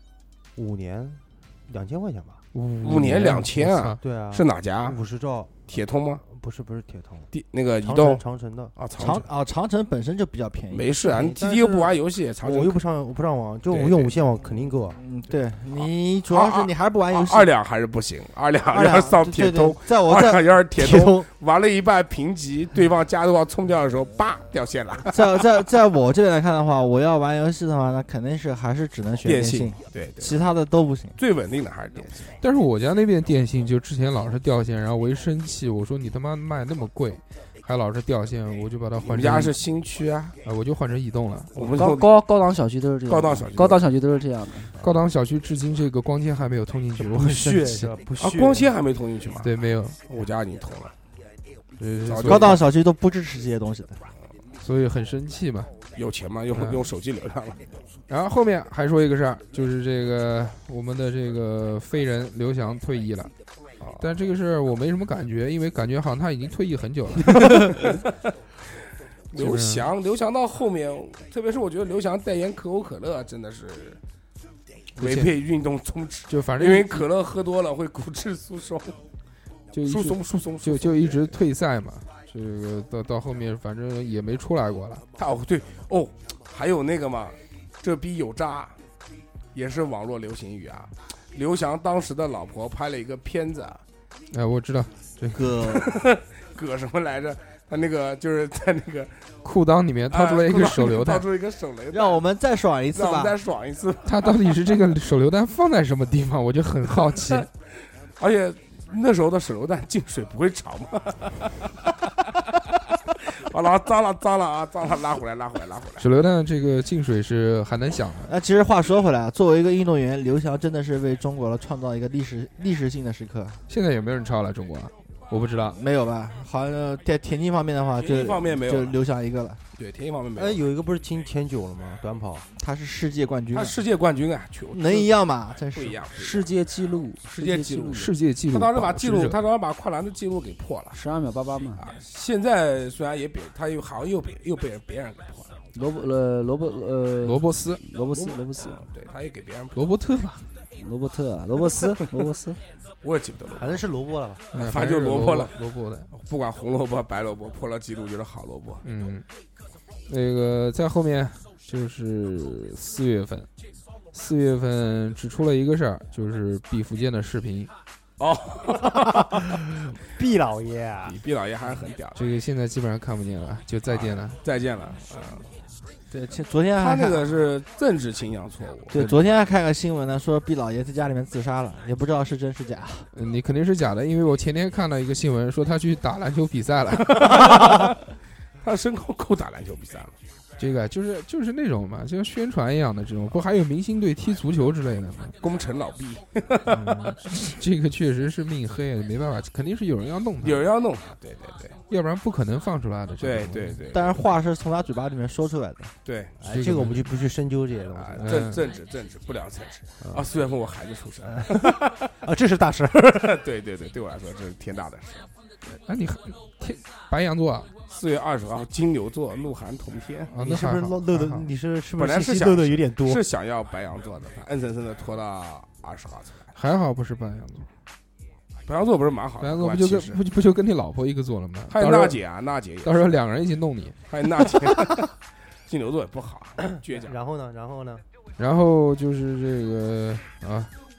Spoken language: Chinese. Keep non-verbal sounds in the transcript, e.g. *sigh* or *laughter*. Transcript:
五年，两千块钱吧。五五年两千啊！我操对啊，是哪家？五十兆，铁通吗？呃不是不是铁通，地那个移长动城长城的，啊？长长城啊，长城本身就比较便宜。没事啊，对你但 TT 又是不玩游戏，长我城又不上我不上网，就对我用对无线网肯定够啊。嗯，对你主要啊是你还是不玩游戏。二两还是不行，二两二要两上对铁对通对，在我二在两要是铁铁通通，玩了一半评级，对方加多少冲掉的时候，叭掉线了。在在在我这边来看的话，我要玩游戏的话，那肯定是还是只能选电信信，，对对，其他的都不行。最稳定的还是电信。但是我家那边电信就之前老是掉线，然后我一生气，我说你他妈卖那么贵，还老是掉线，我就把它我换们成家是新区啊，啊我就换成移动了。我们啊高从高高档小区都是这样，高档小区高档小区都是这样的。高档小区至今这个光纤还没有通进去，我很生气。不啊，光纤还没通进去吗？，对，没有，我家已经通了，呃早所以就高档小区都不支持这些东西的。所以很生气嘛。有钱吗？用嗯用手机流量了。然后后面还说一个事儿，就是这个我们的这个飞人刘翔退役了，但这个事儿我没什么感觉，因为感觉好像他已经退役很久了。 *laughs* 刘翔，刘翔到后面，特别是我觉得刘翔代言可口可乐啊真的是不违见背运动宗旨，就反正因为可乐喝多了会骨质疏松，就一疏直松疏松，就疏松就一直退赛嘛，这个到到后面反正也没出来过了。他哦对哦，还有那个嘛，这逼有渣，也是网络流行语啊。刘翔当时的老婆拍了一个片子，啊哎，我知道哥，葛什么来着？他那个就是在那个啊裤哎裆里面 *laughs* 掏出来一个手榴掏弹，出一个手榴 *laughs* 弹，让我们再爽一次让我们吧。再爽一次。他到底是这个手榴弹放在什么地方，我就很好 *laughs* 奇。而且那时候的手榴弹进水不会潮吗？ *laughs* 好了，脏了脏了啊，脏了，拉回来拉回来拉回来。手榴弹这个进水是还能响的，那其实话说回来，作为一个运动员，刘翔真的是为中国了创造一个历史历史性的时刻，现在有没有人超了中国啊？我不知道。没有吧？好像在田径方面的啊话，田就径方面没有就了，刘翔一个了，对田径方面没哎，有。有一个不是进前九了吗？短跑，他是世界冠军他啊，世界冠军啊，球能一样吗？真不是一样？不一样世界纪录，世界纪录世界纪录保他当持者，时把记录，他当时把跨栏的记录给破了十二秒八八嘛。啊！现在虽然也被他又好像又被又被人别人给破了，罗伯呃罗伯呃罗伯斯、罗伯斯罗伯斯对，他也给别人破，罗伯特吧，罗伯特啊罗 *laughs* 伯斯罗伯斯我也记不得了。反正是萝卜了吧？嗯反正就反正萝是卜卜了，萝卜的。不管红萝卜白萝卜，破了记录就是好萝卜。嗯，那个在后面就是四月份，四月份只出了一个事儿，就是毕福剑的视频毕老爷，啊比毕老爷还是很屌的。这个现在基本上看不见了，就再见了。再见了，嗯，啊对，前昨天他还那看个是政治倾向错误，啊对，昨天还看个新闻呢，说毕老爷在家里面自杀了，也不知道是真是假。嗯你肯定是假的，因为我前天看到一个新闻说他去打篮球比赛了。 *laughs* 他身高够打篮球比赛了。这个就是就是那种嘛，就像宣传一样的这种，不还有明星队踢足球之类的吗？功臣老毕，嗯这个确实是命黑，没办法，肯定是有人要弄他，有人要弄他，对对对要不然不可能放出来的。这对种对对但是话是从他嘴巴里面说出来的。对哎，这个我们就不去深究这些东西啊，了嗯政政治政治不良政治啊，四月份我孩子出生， *laughs* 啊，这是大事儿。对对对，对我来说这是天大的事。哎，你天白羊座啊，四月二十号，金牛座鹿晗同天，啊你那是不还是好漏漏的还好？你是是不本来是是信息想漏的有点多？是想要白羊座的，他硬生生的拖到二十号出来。还好不是白羊座，白羊座不是蛮好白的，羊座不不管就其跟实不就不 *laughs* 就跟你老婆一个座了吗？还到时有候娜姐啊，娜姐也到时候两个人一起弄你。还有娜姐，哎金牛座也不好，倔强。然后呢？然后呢？然后就是这个啊，